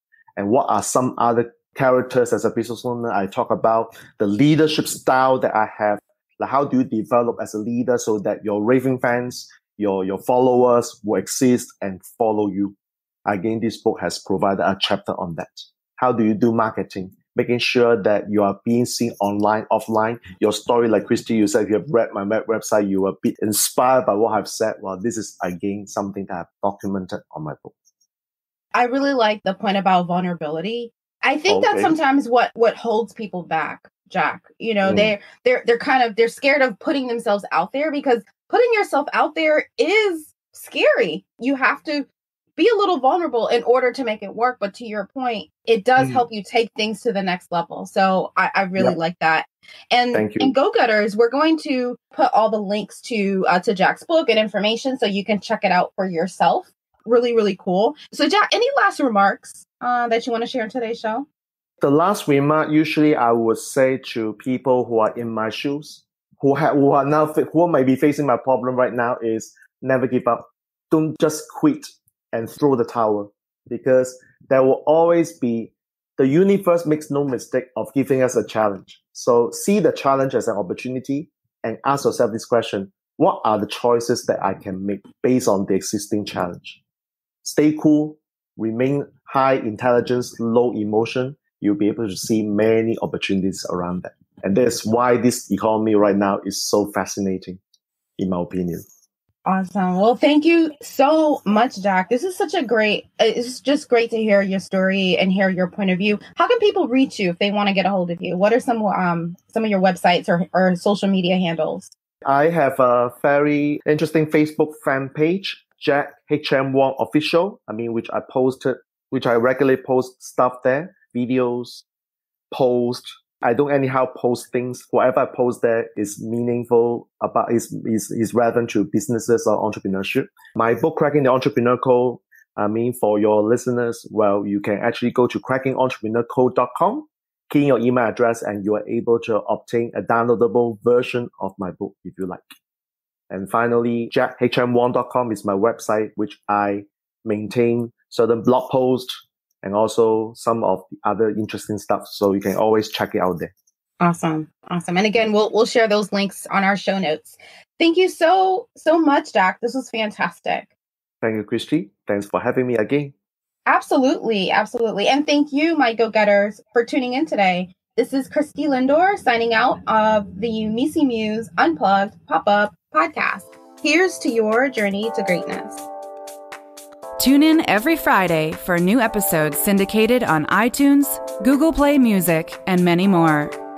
And what are some other characters as a business owner? I talk about the leadership style that I have. Like how do you develop as a leader so that your raving fans, your, your followers will exist and follow you? Again, this book has provided a chapter on that. How do you do marketing? Making sure that you are being seen online, offline. Your story, like Christy, you said, you have read my website, you were a bit inspired by what I've said. Well, this is again something that I've documented on my book. I really like the point about vulnerability. I think okay. that's sometimes what what holds people back, Jack. You know, mm. they're they're they're kind of they're scared of putting themselves out there because putting yourself out there is scary. You have to be a little vulnerable in order to make it work. But to your point, it does mm. help you take things to the next level. So I, I really like that. And in Go Getters, we're going to put all the links to uh, to Jack's book and information so you can check it out for yourself. Really, really cool. So, Jack, any last remarks uh, that you want to share in today's show? The last remark, usually, I would say to people who are in my shoes, who have who are now who may be facing my problem right now, is never give up. Don't just quit and throw the towel because there will always be the universe makes no mistake of giving us a challenge. So see the challenge as an opportunity and ask yourself this question. What are the choices that I can make based on the existing challenge? Stay cool, remain high intelligence, low emotion. You'll be able to see many opportunities around that. And that's why this economy right now is so fascinating, in my opinion. Awesome. Well, thank you so much, Jack. This is such a great, it's just great to hear your story and hear your point of view. How can people reach you if they want to get a hold of you? What are some, um, some of your websites or, or social media handles? I have a very interesting Facebook fan page, Jack HM Wong Official. I mean, which I posted, which I regularly post stuff there, videos, post, I don't anyhow post things. Whatever I post there is meaningful about is is is relevant to businesses or entrepreneurship. My book, Cracking the Entrepreneur Code, I mean, for your listeners, well, you can actually go to crackingentrepreneur.code.com, key in your email address, and you are able to obtain a downloadable version of my book if you like. And finally, jackhmwong.com is my website, which I maintain certain blog posts, and also some of the other interesting stuff. So you can always check it out there. Awesome. Awesome. And again, we'll we'll share those links on our show notes. Thank you so so much, Jack. This was fantastic. Thank you, Christy. Thanks for having me again. Absolutely, absolutely. And thank you, my go-getters, for tuning in today. This is Christy Lindor signing out of the MECE Muse Unplugged pop-up podcast. Here's to your journey to greatness. Tune in every Friday for a new episodes syndicated on iTunes, Google Play Music, and many more.